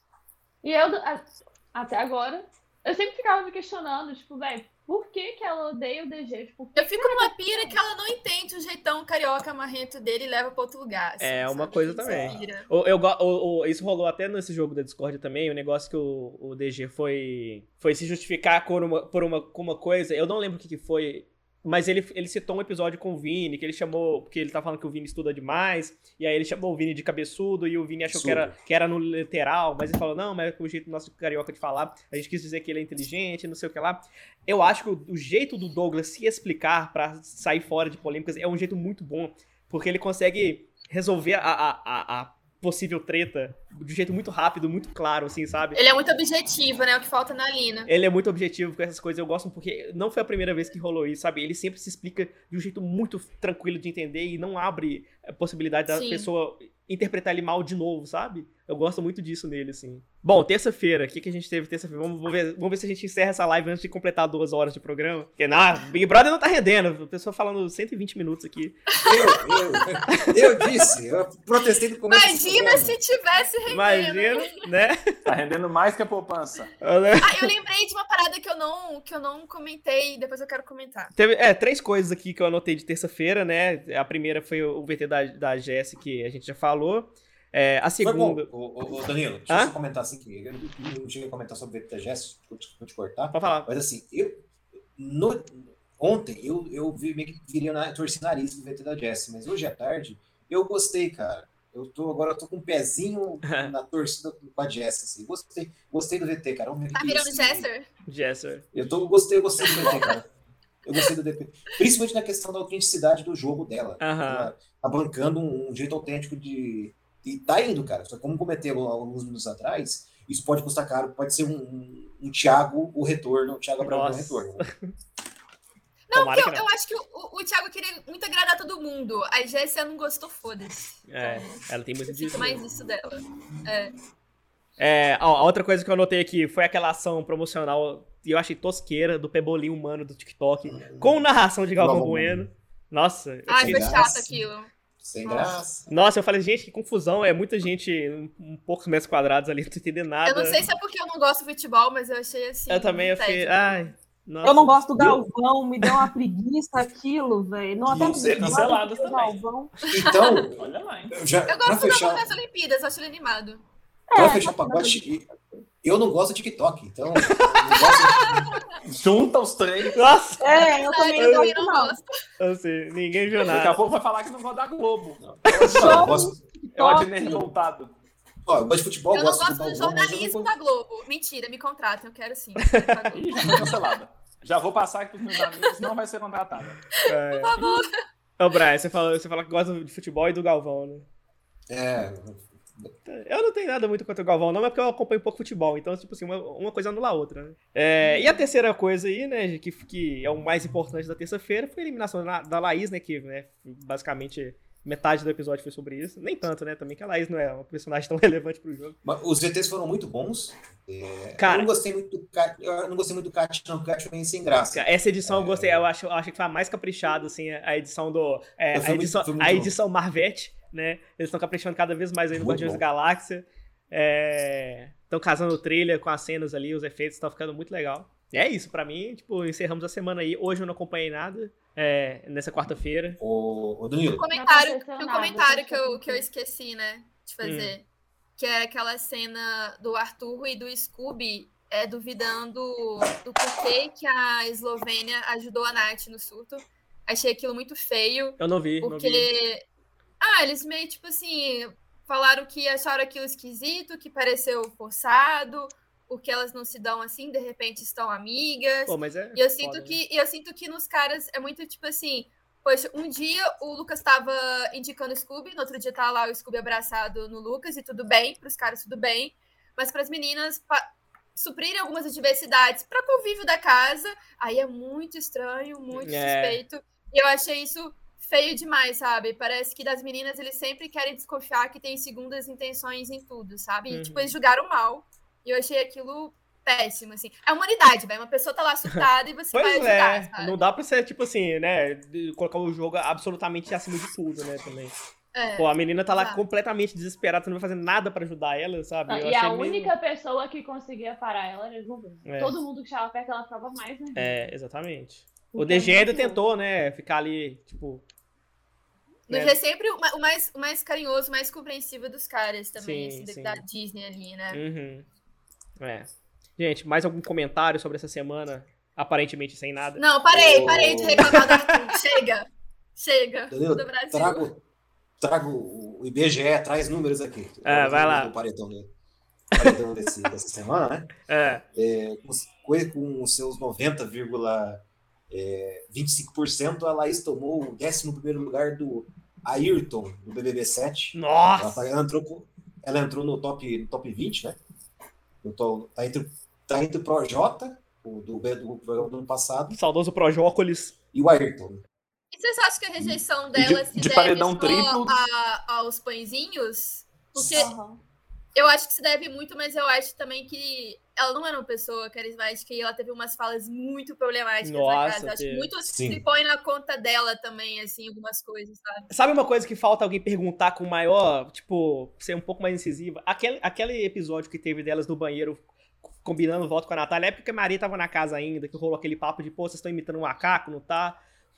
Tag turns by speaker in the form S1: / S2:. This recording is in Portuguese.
S1: e eu, a- até agora, eu sempre ficava me questionando, tipo, velho, por que, que ela odeia o DG? Tipo,
S2: Eu fico numa pira que ela não entende o jeitão carioca marrento dele e leva pra outro lugar. assim,
S3: É, uma
S2: sabe?
S3: coisa
S2: Isso
S3: também.
S2: pira.
S3: O- eu go- o- o- isso rolou até nesse jogo da Discord também, o negócio que o, o DG foi, foi se justificar por uma, por uma, com uma coisa, eu não lembro o que, que foi, mas ele, ele citou um episódio com o Vini, que ele chamou, porque ele tá falando que o Vini estuda demais, e aí ele chamou o Vini de cabeçudo, e o Vini achou que era, que era no literal, mas ele falou, não, mas é com o jeito nosso carioca de falar, a gente quis dizer que ele é inteligente, não sei o que lá. Eu acho que o, o jeito do Douglas se explicar pra sair fora de polêmicas é um jeito muito bom, porque ele consegue resolver a- a- a- a possível treta de um jeito muito rápido, muito claro, assim, sabe?
S2: Ele é muito objetivo, né? O que falta na Lina.
S3: Ele é muito objetivo com essas coisas, eu gosto porque não foi a primeira vez que rolou isso, sabe? Ele sempre se explica de um jeito muito tranquilo de entender e não abre a possibilidade da
S2: Sim.
S3: pessoa interpretar ele mal de novo, sabe? Eu gosto muito disso nele, assim. Bom, terça-feira, o que, que a gente teve terça-feira? Vamos, vamos ver, vamos ver se a gente encerra essa live antes de completar duas horas de programa. Porque, na Big Brother não tá rendendo, a pessoa falando 120 minutos aqui.
S4: Eu, eu, eu disse, eu protestei no começo. do
S2: Imagina
S4: programa.
S2: se tivesse Tá rendendo.
S3: Imagina, né?
S5: tá rendendo mais que a poupança.
S2: Ah, eu lembrei de uma parada que eu não, que eu não comentei, depois eu quero comentar.
S3: Teve, é, três coisas aqui que eu anotei de terça-feira, né? A primeira foi o VT da, da Jess, que a gente já falou. É, a
S4: Foi bom.
S3: segunda.
S4: Ô, ô, ô, Danilo, deixa
S3: Hã?
S4: eu só comentar assim, que eu não- não cheguei a comentar sobre o BTGS, vou te, vou te cortar.
S3: Pode falar.
S4: Mas assim, eu. no- ontem eu, eu vi, meio que viria na, torci o nariz do VT da Jess, mas hoje à tarde eu gostei, cara. Eu tô, agora eu tô com um pezinho na torcida com a Jess, assim. Gostei, gostei do VT, cara. É um
S2: Tá
S4: VT,
S2: virando
S4: assim,
S2: Jester?
S3: Jesser.
S4: Eu tô, gostei, eu gostei do VT, cara. Eu gostei do VT. Principalmente na questão da autenticidade do jogo dela.
S3: Aham.
S4: Ela tá bancando um, um jeito autêntico de. E tá indo, cara. Só que como cometeu alguns minutos atrás, isso pode custar caro. Pode ser um, um, um Thiago o retorno, o Thiago Abraão o
S3: Nossa.
S4: retorno.
S2: Não,
S3: Tomara
S2: porque eu,
S3: que não.
S2: eu acho que o, o Thiago queria muito agradar todo mundo. A Jessia não gostou, foda-se.
S3: É, ela tem muito
S2: Eu sinto
S3: disso.
S2: mais isso dela.
S3: É, ó, a outra coisa que eu anotei aqui foi aquela ação promocional, e eu achei tosqueira, do Pebolim humano do TikTok, com narração de Galvão
S4: Galvão
S3: Bueno. Nossa, eu-
S2: Ai, foi
S4: Graça.
S2: chato aquilo.
S4: Sem graça.
S3: nossa, eu falei, gente, que confusão, é muita gente, um, um poucos metros quadrados ali, não tô entendendo nada.
S2: Eu não sei se é porque eu não gosto de futebol, mas eu achei assim.
S3: Eu também, eu fiquei,
S2: tédio.
S3: ai, nossa.
S6: Eu não gosto do
S3: é um
S6: Galvão, me deu uma preguiça aquilo, velho. Não até
S4: Vão ser
S6: preguiça,
S3: canceladas
S6: o
S3: também.
S6: Galvão.
S4: Então,
S5: Olha lá, hein?
S4: eu já,
S2: Eu
S4: pra
S2: gosto do
S4: fechar,
S2: Galvão nas Olimpíadas, eu acho ele animado.
S4: pra
S6: É,
S4: fechar o
S6: tá
S4: pacote, eu não gosto de TikTok, então. eu não gosto-
S5: Junta os três.
S3: Nossa,
S6: É, eu também
S2: eu também
S6: não
S2: não
S6: gosto.
S2: gosto.
S3: assim, ninguém viu
S5: Daqui a
S3: nada.
S5: pouco vai falar que não vou dar Globo.
S4: Não, eu gosto,
S5: É o
S6: Top.
S5: Adnet revoltado.
S4: ó, eu gosto de futebol,
S2: Eu não
S4: gosto de
S2: gosto
S4: futebol.
S2: do
S4: bom, mas eu não
S2: jornalismo
S4: gosto-
S2: da Globo. Mentira, me contratem, eu quero sim. eu quero pra Globo.
S5: Ih, já foi cancelada. Já vou passar aqui pros meus amigos, não vai ser contratada.
S3: É. Ô, Brian, você falou, você falou que gosta de futebol e do Galvão, né?
S4: É,
S3: Eu não tenho nada muito contra o Galvão, não, mas porque eu acompanho pouco futebol. Então, tipo assim, uma, uma coisa anula a outra, né? É, e a terceira coisa aí, né, que, que é o mais importante da terça-feira, foi a eliminação da, da Laís, né? Que, né, basicamente metade do episódio foi sobre isso. Nem tanto, né? Também que a Laís não é uma personagem tão relevante pro jogo.
S4: Mas Os VTs foram muito bons. É,
S3: Cara.
S4: eu não gostei muito do Cat, eu não gostei muito do Cat, não. O Cat foi meio sem graça.
S3: Essa edição eu gostei, eu acho, eu acho que foi a mais caprichada, assim, a edição do. é,
S4: É. Eu fui
S3: a,
S4: muito-
S3: edição,
S4: fui muito
S3: a
S4: bom.
S3: edição Marvete, né? Eles estão caprichando cada vez mais aí no
S4: Muito
S3: Guardiões da
S4: bom.
S3: Galáxia. É, Estão casando trilha com as cenas ali, os efeitos estão ficando muito legal. E é isso, pra mim, tipo, encerramos a semana aí. Hoje eu não acompanhei nada, é, nessa quarta-feira.
S4: Ô, ô, Danilo,
S2: comentário,
S1: aconteceu
S2: tem um
S1: nada,
S2: comentário
S1: você
S2: que eu,
S1: ficou
S2: que eu esqueci, né?
S3: Hum.
S2: De fazer. Que é aquela cena do Arthur e do Scooby é, duvidando do porquê que a Eslovênia ajudou a Nath no surto. Achei aquilo muito feio,
S3: Eu não vi, não vi.
S2: porque. Ah, eles meio tipo assim. Falaram que acharam aquilo esquisito, que pareceu forçado, porque elas não se dão assim, de repente estão amigas.
S3: Pô, mas é
S2: E eu
S3: foda,
S2: sinto
S3: né?
S2: que, e eu sinto que nos caras é muito tipo assim. Poxa, um dia o Lucas tava indicando o Scooby, no outro dia tá lá o Scooby abraçado no Lucas e tudo bem, pros caras tudo bem. Mas pras meninas pa- suprirem algumas adversidades para convívio da casa, aí é muito estranho, muito
S3: É.
S2: suspeito. E eu achei isso feio demais, sabe? Parece que das meninas eles sempre querem desconfiar que tem segundas intenções em tudo, sabe? E, tipo,
S3: Uhum.
S2: eles julgaram mal. E eu achei aquilo péssimo, assim. É uma humanidade, velho. Uma pessoa tá lá surtada e você vai
S3: Pois
S2: ajudar,
S3: é,
S2: sabe?
S3: não dá pra ser, tipo assim, né? de- Colocar o jogo absolutamente acima de tudo, né? Também.
S2: É.
S3: Pô, a menina tá lá
S2: Exato.
S3: completamente desesperada, você não vai fazer nada pra ajudar ela, sabe?
S1: Não,
S3: Eu
S1: Ah, e a
S3: achei meio-
S1: única pessoa que conseguia parar ela era a Eslovênia.
S3: É.
S1: Todo mundo que chegava perto ela ficava mais, né?
S3: É, exatamente. O
S1: Então,
S3: DG ainda
S1: muito bom.
S3: tentou, né? Ficar ali, tipo.
S2: Mas
S3: né?
S2: é sempre o ma- o mais, o mais carinhoso, o mais compreensivo dos caras também,
S3: Sim,
S2: assim,
S3: sim.
S2: da da Disney ali, né?
S3: Uhum. É. Gente, mais algum comentário sobre essa semana? Aparentemente sem nada.
S2: Não, parei,
S4: Ô.
S2: parei de reclamar do Arthur. Chega, chega
S4: Danilo,
S2: do Brasil.
S4: trago, trago o IBGE, traz números aqui.
S3: É,
S4: Eu
S3: vai
S4: vou
S3: lá.
S4: no Paredão, do- paredão desse- dessa semana, né?
S3: É.
S4: com os- coi- com os seus é, 90,25%, a Laís tomou o 11 lugar do Ayrton, do BBB7. Ela,
S3: Nossa!
S4: tá- ela entrou, com- ela entrou no top, no top 20, né? No to- tá, entre, tá entre o Projota, o do, B- do programa do ano passado,
S3: Saudoso Projócolis.
S4: e o Ayrton.
S2: E vocês acham que a rejeição
S7: de-
S2: dela se
S7: de
S2: deve
S7: paredão
S2: só
S7: triplo?
S2: a- aos pãezinhos? Porque
S1: Aham.
S2: eu acho que se deve muito, mas eu acho também que ela não era uma pessoa carismática e ela teve umas falas muito problemáticas
S3: Nossa,
S2: na casa. Acho que
S3: teve.
S2: muito se
S4: Sim.
S2: põe na conta dela também, assim, algumas coisas, sabe?
S3: Sabe uma coisa que falta alguém perguntar com maior, tipo, ser um pouco mais incisiva? Aquele, aquele episódio que teve delas no banheiro combinando voto com a Natália, é porque a Maria tava na casa ainda, que rolou aquele papo de, pô, vocês estão imitando um macaco, não tá?